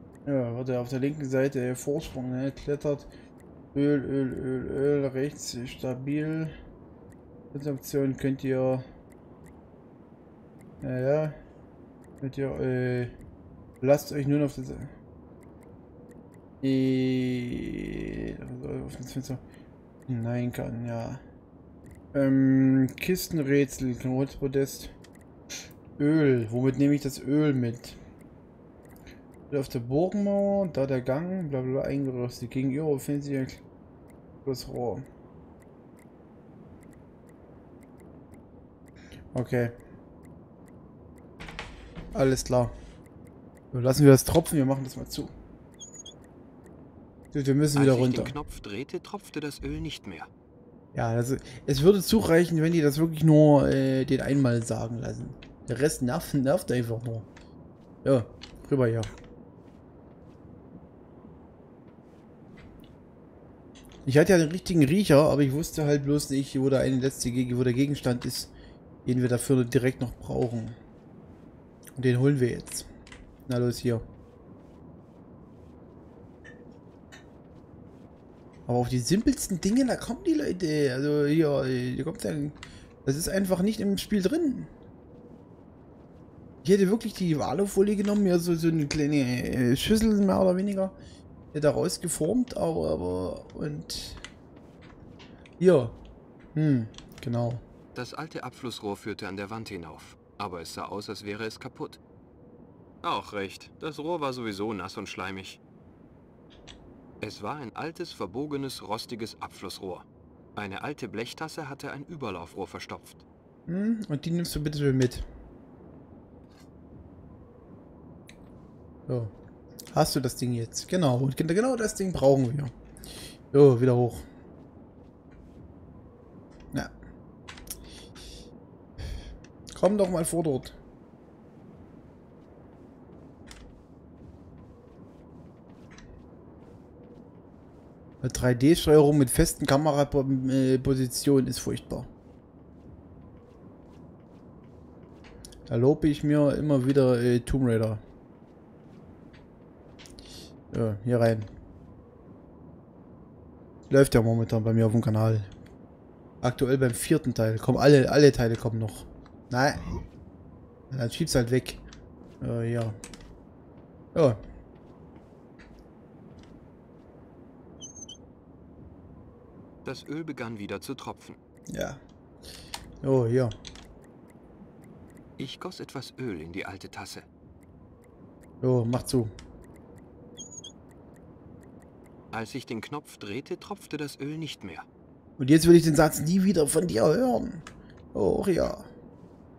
Ja, warte, auf der linken Seite Vorsprung, ne, klettert. Öl, Öl, Öl, Öl, rechts stabil. Konsumption könnt ihr. Naja. Könnt ihr, äh. Lasst euch nun auf das. Äh, auf das Fenster. Nein, kann, ja. Ähm, Kistenrätsel, Knotenpodest. Öl. Womit nehme ich das Öl mit? Auf der Burgenmauer, da der Gang, bla bla, eingerostet. Gegenüber befindet sich ein das Rohr. Okay. Alles klar. So, lassen wir das tropfen, wir machen das mal zu. Wir müssen wieder Als ich runter. den Knopf drehte, tropfte das Öl nicht mehr. Ja, also, es würde zureichen, wenn die das wirklich nur äh, den einmal sagen lassen. Der Rest nervt, nervt einfach nur. Ja, rüber hier. Ich hatte ja den richtigen Riecher, aber ich wusste halt bloß nicht, wo der eine letzte wo der Gegenstand ist, den wir dafür direkt noch brauchen. Und den holen wir jetzt. Na los hier. Aber auf die simpelsten Dinge, da kommen die Leute. Also hier, hier kommt dann. Das ist einfach nicht im Spiel drin. Ich hätte wirklich die Alufolie genommen, mir so, so eine kleine äh, Schüssel mehr oder weniger daraus geformt, aber, aber und hier. Hm, genau. Das alte Abflussrohr führte an der Wand hinauf, aber es sah aus, als wäre es kaputt. Auch recht, das Rohr war sowieso nass und schleimig. Es war ein altes, verbogenes, rostiges Abflussrohr. Eine alte Blechtasse hatte ein Überlaufrohr verstopft. Hm, und die nimmst du bitte mit. So. Hast du das Ding jetzt? Genau. Und genau das Ding brauchen wir. So, wieder hoch. Ja. Komm doch mal vor dort. Eine 3D-Steuerung mit festen Kamerapositionen ist furchtbar. Da lobe ich mir immer wieder äh, Tomb Raider. Ja, hier rein. Läuft ja momentan bei mir auf dem Kanal. Aktuell beim vierten Teil. Kommen alle, alle Teile kommen noch. Nein. Dann schieb's halt weg. Äh, ja. Ja. Das Öl begann wieder zu tropfen. Ja. Oh, hier. Ich goss etwas Öl in die alte Tasse. Oh, mach zu. Als ich den Knopf drehte, tropfte das Öl nicht mehr. Und jetzt will ich den Satz nie wieder von dir hören. Oh, ja.